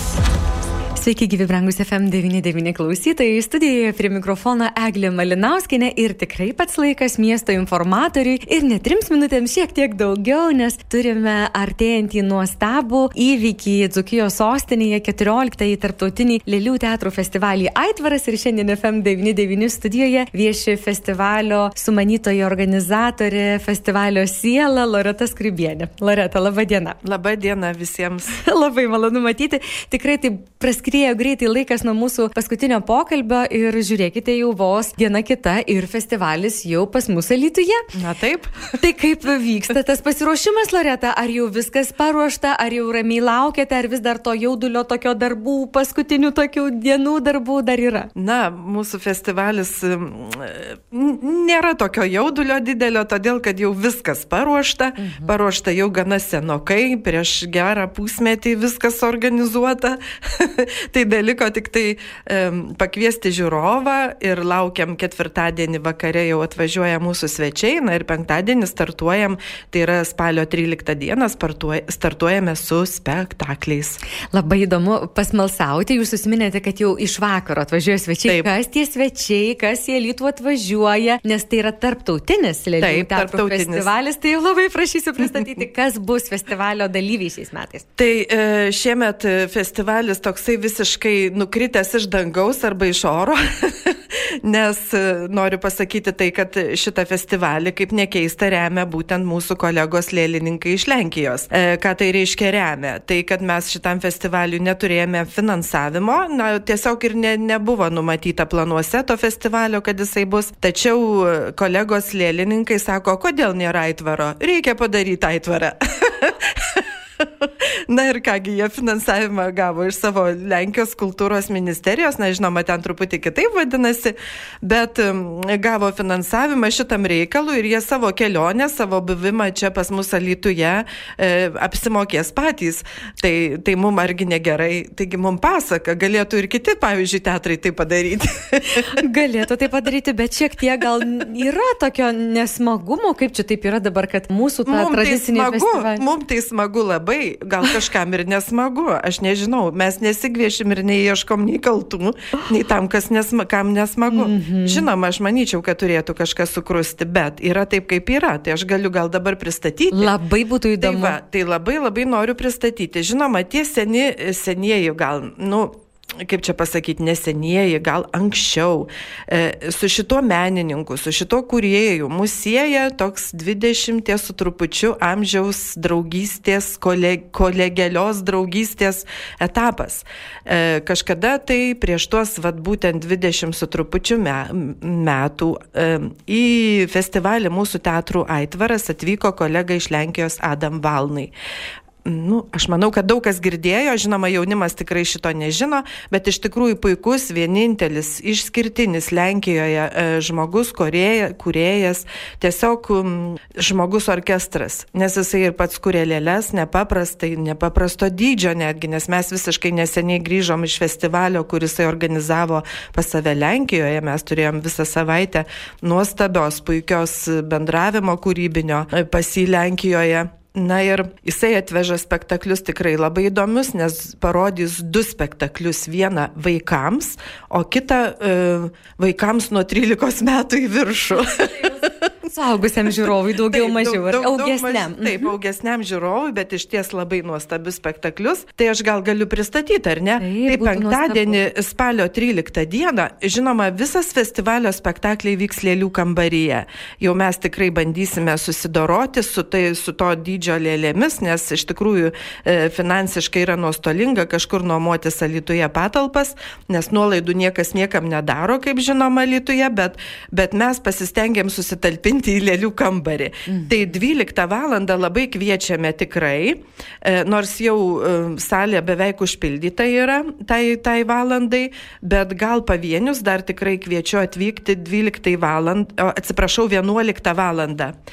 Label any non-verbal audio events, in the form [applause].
Sveiki, gyvi brangus FM99 klausytojai. Studijoje prie mikrofono Eglė Malinauskinė ir tikrai pats laikas miesto informatoriui ir ne trims minutėms šiek tiek daugiau, nes turime artėjantį nuostabų įvykį Dzukijos sostinėje 14-ąjį tarptautinį Lėlių teatrų festivalį Aitvaras ir šiandien FM99 studijoje vieši festivalio sumanytoja organizatorė, festivalio siela Loreta Skribienė. Loreta, laba diena. Labą dieną visiems. [laughs] Labai malonu matyti. Tikrai tai praskri skriejo greitai laikas nuo mūsų paskutinio pokalbio ir žiūrėkite jau vos diena kita ir festivalis jau pas mus Alytuje. Na taip. [laughs] Tai kaip vyksta tas pasiruošimas, Loreta? Ar jau viskas paruošta, ar jau ramiai laukiate, ar vis dar to jaudulio tokio darbų, paskutinių tokių dienų darbų dar yra? Na, mūsų festivalis nėra tokio jaudulio didelio, todėl kad jau viskas paruošta. Mhm. Paruošta jau gana senokai, prieš gerą pusmetį viskas organizuota. [laughs] tai beliko tik tai um, pakviesti žiūrovą ir laukiam ketvirtadienį vakare jau atvažiuoja mūsų svečiai, na ir penktadienį startuojam, tai yra spalio 13 dieną startuojame su spektakliais. Labai įdomu pasmalsauti, jūs susiminėte, kad jau iš vakaro atvažiuoja svečiai. Taip. Kas tie svečiai, kas jie lytų atvažiuoja, nes tai yra tarptautinis Lėlių teatro festivalis, tai labai prašysiu pristatyti, [laughs] kas bus festivalio dalyviai šiais metais. Tai e, šiemet festivalis toksai vis visiškai nukritęs iš dangaus arba iš oro, [laughs] nes e, noriu pasakyti tai, kad šitą festivalį, kaip nekeista, remia būtent mūsų kolegos lėlininkai iš Lenkijos. E, ką tai reiškia remia? Tai, kad mes šitam festivaliui neturėjome finansavimo, na, tiesiog ir ne, nebuvo numatyta planuose to festivalio, kad jisai bus. Tačiau e, kolegos lėlininkai sako, kodėl nėra aitvaro? Reikia padaryti aitvarą. [laughs] Na ir kągi, jie finansavimą gavo iš savo Lenkijos kultūros ministerijos, na žinoma, ten truputį kitaip vadinasi, bet gavo finansavimą šitam reikalui ir jie savo kelionę, savo buvimą čia pas mus Alytuje e, apsimokės patys. Tai, tai mums argi negerai, taigi mums pasaka, galėtų ir kiti, pavyzdžiui, teatrai tai padaryti. [laughs] [laughs] galėtų tai padaryti, bet šiek tiek gal yra tokio nesmagumo, kaip čia taip yra dabar, kad mūsų ta mum tradicinė tai smagu, mums tai smagu labai, gal kažkam ir nesmagu, aš nežinau, mes nesigviešim ir neieškom nei kaltų, nei tam, kas nesma, kam nesmagu. Mm -hmm. Žinoma, aš manyčiau, kad turėtų kažkas sukrusti, bet yra taip, kaip yra, tai aš galiu gal dabar pristatyti. Labai būtų tai įdomu. Tai, va, tai labai labai noriu pristatyti. Žinoma, tie seni, senieji gal, nu, kaip čia pasakyti, nesenieji, gal anksčiau, e, su šituo menininku, su šituo kuriejų, mus sieja toks 20 su trupučiu amžiaus draugystės, kolegialios draugystės etapas. E, kažkada tai prieš tuos, vad būtent 20 su trupučiu me, metų e, į festivalį mūsų teatrų Aitvaras atvyko kolega iš Lenkijos Adam Valnai nu, aš manau, kad daug kas girdėjo, žinoma, jaunimas tikrai šito nežino, bet iš tikrųjų puikus, vienintelis, išskirtinis Lenkijoje e, žmogus, korėja, kuriejas, tiesiog žmogus orkestras, nes jisai ir pats kuria lėlės, nepaprastai, nepaprasto dydžio netgi, nes mes visiškai neseniai grįžom iš festivalio, kuris jisai organizavo pas save Lenkijoje, mes turėjom visą savaitę nuostabios, puikios bendravimo kūrybinio pas jį Lenkijoje. Na ir jisai atveža spektaklius tikrai labai įdomius, nes parodys du spektaklius. Vieną vaikams, o kitą e, vaikams nuo 13 metų į viršų. Suaugusiam žiūrovui daugiau taip, mažiau. Daug, daug, augesniam. Maž, taip, mhm. augesniam žiūrovui, bet iš ties labai nuostabius spektaklius. Tai aš gal galiu pristatyti, ar ne? Taip, taip penktadienį, nuostabu. spalio 13 dieną, žinoma, visas festivalio spektakliai vyks lėlių kambaryje. Jau mes tikrai bandysime susidoroti su, tai, su to dydžio lėlėmis, nes iš tikrųjų e, finansiškai yra nuostolinga kažkur nuomotis Alituje patalpas, nes nuolaidų niekas niekam nedaro, kaip žinoma, Alituje, bet, bet mes pasistengėm susitalpinti įeiti į lėlių kambarį. Mm. Tai 12 val. labai kviečiame tikrai, e, nors jau e, salė beveik užpildyta yra tai, tai valandai, bet gal pavienius dar tikrai kviečiu atvykti 12 val. atsiprašau, 11 val.